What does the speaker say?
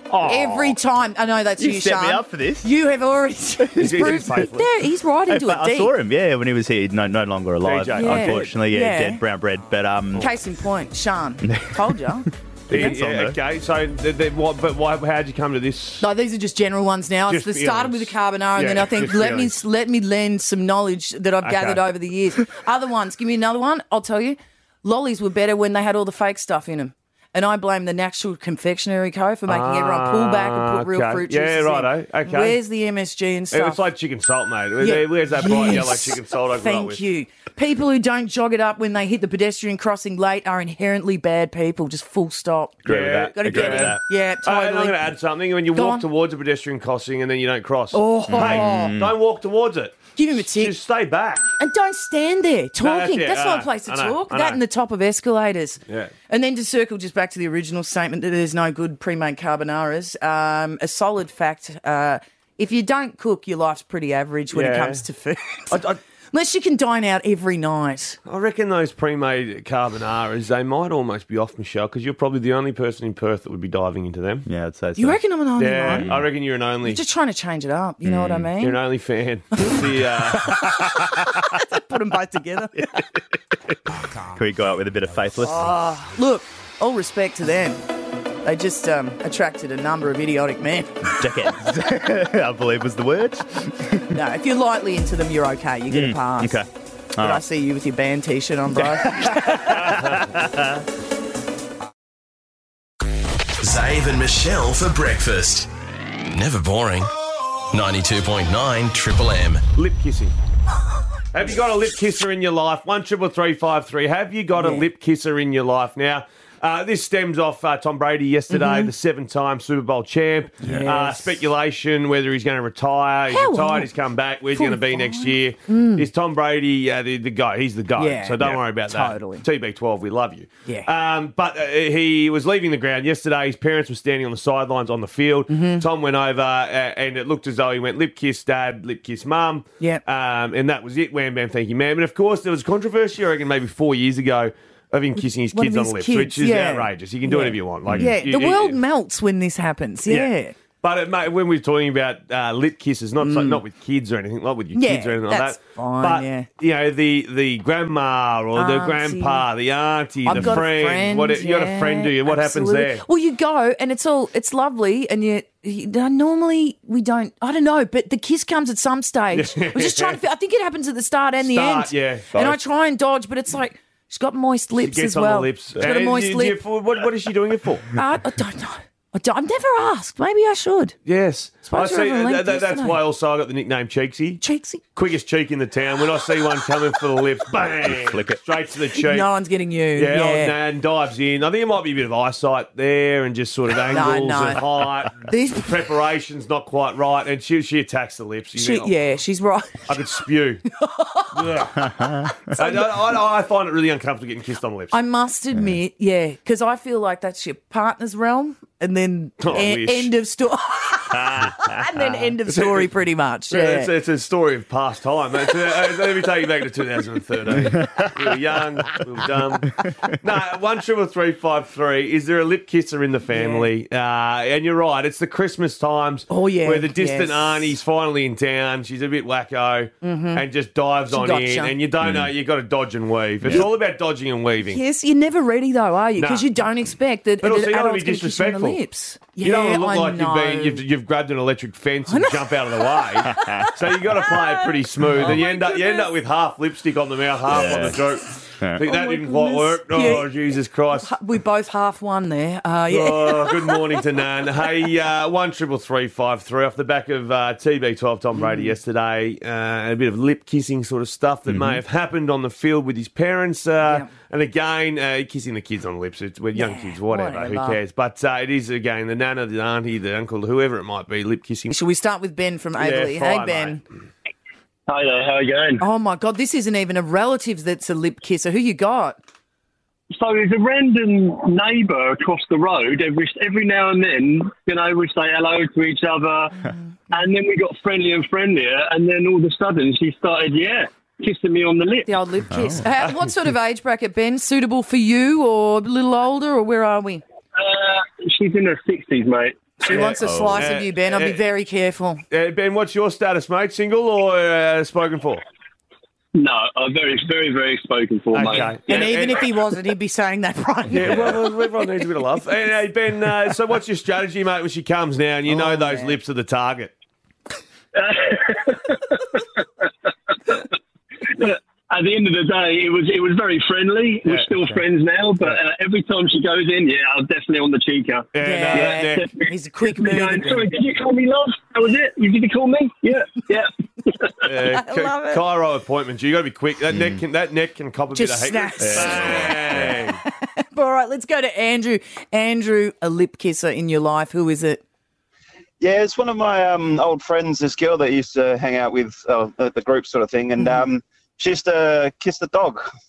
Every time, I know that's you, Oh. You set me Sian. up for this. You have already. he's, He's proved- faithless. there, he's right Hey, into but it. I Deep. saw him, yeah, when he was here. No, no longer alive, DJ. Yeah. unfortunately. Yeah, Yeah. dead, brown bread. But um, Case in point, Sean. Told you. Yeah, Depends on yeah, okay, so th th what, but why, how'd you come to this? No, these are just general ones now. It's Just the started with the carbonara, and Yeah, then I think just let me feelings. let me lend some knowledge that I've Okay. gathered over the years. Other ones, give me another one. I'll tell you, lollies were better when they had all the fake stuff in them. And I blame the National Confectionery Co. for making everyone pull back and put real Ah, okay. fruit Yeah, juices righto. in. Okay. Where's the MSG and stuff? It's like chicken salt, mate. Where- Yeah. Where's that bright yellow Yes. chicken salt I grew up Thank with? you. People who don't jog it up when they hit the pedestrian crossing late are inherently bad people. Just full stop. Agree with that. Gotta Agree get with it. that. Yeah, Oh, and totally. I'm going to add something. When you Go walk on. towards a pedestrian crossing and then you don't cross, Oh. Mate, don't walk towards it. Give him a tick. Just stay back. And don't stand there talking. it. that's I not know. a place to I know. talk. I That know. and the top of escalators. Yeah. And then to circle just back to the original statement that there's no good pre made carbonaras, um, a solid fact uh, if you don't cook, your life's pretty average when it Yeah. comes to food. Unless you can dine out every night. I reckon those pre-made carbonaras, they might almost be off, Michelle, because you're probably the only person in Perth that would be diving into them. Yeah, I'd say You so. reckon I'm an only yeah, one? I reckon you're an only. Just trying to change it up. You know what I mean? You're an only fan. the, uh, Put them both together. Can we go out with a bit of faithless? Ah, look, all respect to them. They just um, attracted a number of idiotic men. Decades, I believe was the word. No, if you're lightly into them, you're okay. You get a Mm, pass. okay. But All Ah. I right. see you with your band t-shirt on, bro. Zave and Michelle for breakfast. Never boring. 92.9 Triple M. lip kissing. Have you got a lip kisser in your life? One triple three five three. Have you got a lip kisser in your life now? Uh, this stems off uh, Tom Brady yesterday, Mhm. the seven-time Super Bowl champ. Uh, Yes. speculation whether he's going to retire. He's How retired. old? He's come back. Where's he going to be next year? Mm. Is Tom Brady uh, the, the guy? He's the guy. Yeah. so don't Yeah, worry about totally. that. Totally. TB12, we love you. Yeah. Um, but uh, he was leaving the ground yesterday. His parents were standing on the sidelines on the field. Mm-hmm. Tom went over, uh, and it looked as though he went lip kiss dad, lip kiss mum. Yeah. Um, and that was it. Wham bam, thank you, ma'am. And of course, there was controversy. I reckon maybe four years ago of him kissing his One kids on the of his lips, kids, which is yeah. outrageous. You can do Yeah. whatever you want. Like, yeah, you- the you- world melts when this happens. Yeah. But it, mate, when we're talking about uh, lip kisses, not so- not with kids or anything, not with your Mm. Yeah, kids or anything like that's that. fine, but yeah. you know the the grandma or the Auntie. grandpa, the auntie, I've the got a friend. friend, what you got a yeah, friend? Do you? What absolutely. happens there? Well, you go and it's all it's lovely, and you, you normally we don't. I don't know, but the kiss comes at some stage. We're just trying to. fi- I think it happens at the start and Start, the yeah. end. and I Both. try and dodge, but it's like she's got moist lips Gets as on well. the lips. She's got a And moist do- do you- lip. what, what is she doing it for? Uh, I don't know. I don't, I've never asked. Maybe I should. Yes. I Suppose see, you're that, overlinked that- that's yesterday. why also I got the nickname Cheeksy. Cheeksy. Quickest cheek in the town. When I see one coming for the lips, bang, flick it straight to the cheek. No one's getting you. Yeah, oh, Yeah. and- and dives in. I think it might be a bit of eyesight there, and just sort of angles no. and height. preparation's not quite right, and she she attacks the lips. You She, think, oh, yeah, she's right. I could spew. Ugh. I, I- I find it really uncomfortable getting kissed on the lips. I must admit, yeah, because I feel like that's your partner's realm, and then Oh, I e- wish. end of story. and then end of story, pretty much, yeah. It's, it's a story of past time. It's, uh, let me take you back to 2013. we were young, we were dumb. No, one triple three five three. Is there a lip kisser in the family? Uh, and you're right. It's the Christmas times. Oh yeah, where the distant yes. auntie's finally in town. She's a bit wacko Mhm. and just dives She on gotcha. in, and you don't know. You got to dodge and weave. It's Yeah. all about dodging and weaving. Yes, you're never ready though, are you? Because Nah. you don't expect that. But an also, you don't want adult's to be gonna kiss you on the disrespectful. lips. You don't want to look I like know. you've been you've, you've grabbed an electric fence and jump out of the way. so you got to play it pretty smooth, Oh and you end up you end up with half lipstick on the mouth, half on the Yeah. throat. I think that Oh my didn't quite goodness. work. Oh, Yeah. Jesus Christ. We both half won there. Uh, yeah. Oh, good morning to Nan. Hey, uh, one triple three five three off the back of uh, TB12 Tom Hmm. Brady yesterday. Uh, a bit of lip kissing sort of stuff that Mm-hmm. may have happened on the field with his parents. Uh, And again, uh, kissing the kids on the lips. It's, we're young kids, whatever, Who whatever. cares? But uh, it is again the nana, the auntie, the uncle, whoever it might be, lip kissing. Shall we start with Ben from Yeah, Averley? fire, hey, Ben. Hi there, how are you going? Oh, my God. This isn't even a relative that's a lip kisser. Who you got? So there's a random neighbour across the road. Every every now and then, you know, we say hello to each other, and then we got friendlier and friendlier, and then all of a sudden she started, yeah, kissing me on the lip. The old Oh. lip kiss. Uh, what sort of age bracket, Ben? Suitable for you or a little older or where are we? Uh, She's in her sixties, mate. She wants a Oh. slice of you, Ben. I'll be very careful. Uh, ben, what's your status, mate? Single or uh, spoken for? No, I'm very, very, very spoken for, Okay. mate. And even if he wasn't, he'd be saying that right Yeah, now. well, well, everyone needs a bit of love. And, hey, Ben, uh, so what's your strategy, mate, when she comes now and you Oh, know those lips are the target? At the end of the day, it was it was very friendly. We're still friends now, but uh, every time she goes in, yeah, I'm definitely on the cheeker. uh, Yeah, he's a quick move. Sorry, did you call me love? That was it. You did you call me? Yeah, yeah. Uh, I love it. Cairo appointments. You got to be quick. That neck can that neck can cop a Just bit of hate. snaps. Bang. All right, let's go to Andrew. Andrew, a lip kisser in your life. Who is it? Yeah, it's one of my um, old friends, this girl that I used to hang out with, uh, the, the group sort of thing, and Mm-hmm. um, she used to kiss the dog.